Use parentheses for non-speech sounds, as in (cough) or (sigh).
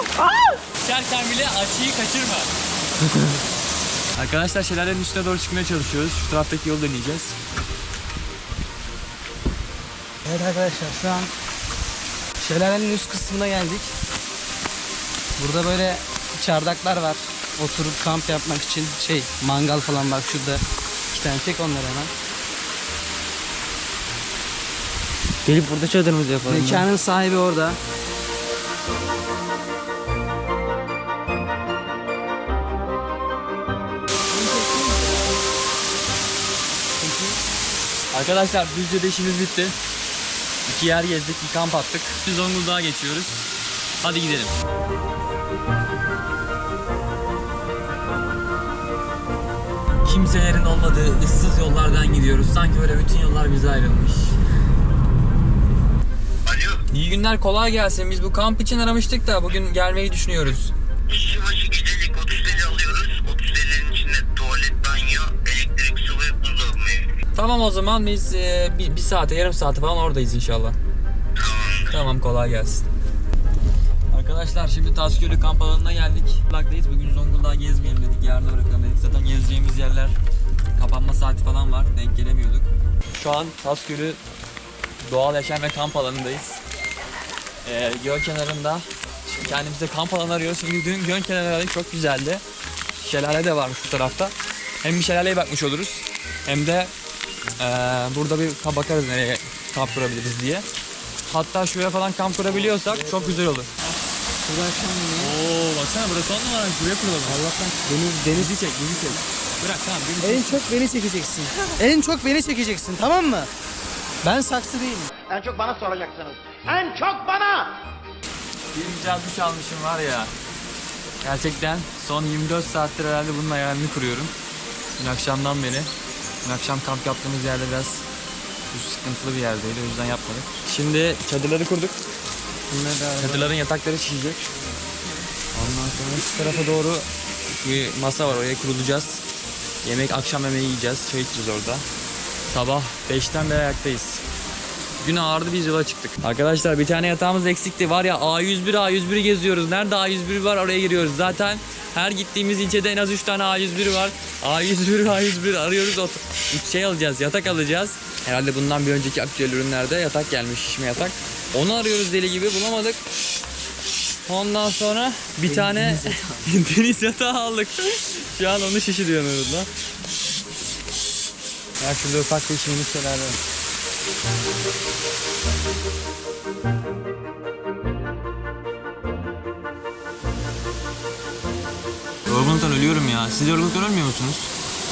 Düşerken bile açıyı kaçırma. (laughs) Arkadaşlar şelalenin üstüne doğru çıkmaya çalışıyoruz. Şu taraftaki yolu deneyeceğiz. Evet arkadaşlar şu an şelalenin üst kısmına geldik. Burada böyle çardaklar var. Oturup kamp yapmak için şey mangal falan bak şurada. iki tane çek onları hemen. Gelip burada çadırımızı yapalım. Mekanın sahibi orada. Arkadaşlar Düzce'de işimiz bitti. İki yer gezdik, bir kamp attık. Biz Zonguldak'a geçiyoruz. Hadi gidelim. Kimselerin olmadığı ıssız yollardan gidiyoruz. Sanki böyle bütün yollar bize ayrılmış. Alo, İyi günler, kolay gelsin. Biz bu kamp için aramıştık da bugün gelmeyi düşünüyoruz. kişi başı gecelik 30 TL alıyoruz. 30 TL'nin içinde tuvalet, banyo, elektrik, su ve buzdolabı mevcut. Tamam o zaman biz e, bir, bir saate, yarım saate falan oradayız inşallah. Tamamdır. Tamam kolay gelsin. Arkadaşlar şimdi Tasgölü kamp alanına geldik. Zonguldak'tayız. Bugün Zonguldak'ı gezmeyelim dedik. Yarına bırakalım dedik. Zaten gezeceğimiz yerler kapanma saati falan var. Denk gelemiyorduk. Şu an Tasgölü doğal yaşam ve kamp alanındayız. Ee, göl kenarında şimdi kendimize kamp alanı arıyoruz. Şimdi dün göl kenarı çok güzeldi. Şelale de varmış bu tarafta. Hem bir şelaleye bakmış oluruz. Hem de ee, burada bir bakarız nereye kamp kurabiliriz diye. Hatta şuraya falan kamp kurabiliyorsak çok güzel olur. Oo baksana burası on numara. Buraya kuralım. Allah'tan. Deniz, deniz. Bizi çek, bizi çek. Bırak tamam. Bizi En çok beni çekeceksin. en çok beni çekeceksin tamam mı? Ben saksı değilim. En çok bana soracaksınız. En çok bana! Bir güzel duş almışım var ya. Gerçekten son 24 saattir herhalde bunun hayalini kuruyorum. Dün akşamdan beri. Dün akşam kamp yaptığımız yerde biraz sıkıntılı bir yerdeydi o yüzden yapmadık. Şimdi çadırları kurduk. Çadırların yatakları şişecek. Ondan sonra şu tarafa doğru bir masa var oraya kurulacağız. Yemek akşam yemeği yiyeceğiz. Çay içeceğiz orada. Sabah 5'ten beri ayaktayız. Gün ağırdı biz yola çıktık. Arkadaşlar bir tane yatağımız eksikti. Var ya A101 A101 geziyoruz. Nerede A101 var oraya giriyoruz. Zaten her gittiğimiz ilçede en az 3 tane A101 var. A101 A101 arıyoruz. Şey alacağız yatak alacağız. Herhalde bundan bir önceki aktüel ürünlerde yatak gelmiş şişme yatak. Onu arıyoruz deli gibi bulamadık. Ondan sonra bir tane (laughs) deniz yatağı aldık. Şu an onu şişiriyoruz lan. Ya şurada ufak bir işimiz şeyler var. Yorgunluktan ölüyorum ya. Siz yorgunluktan ölmüyor musunuz?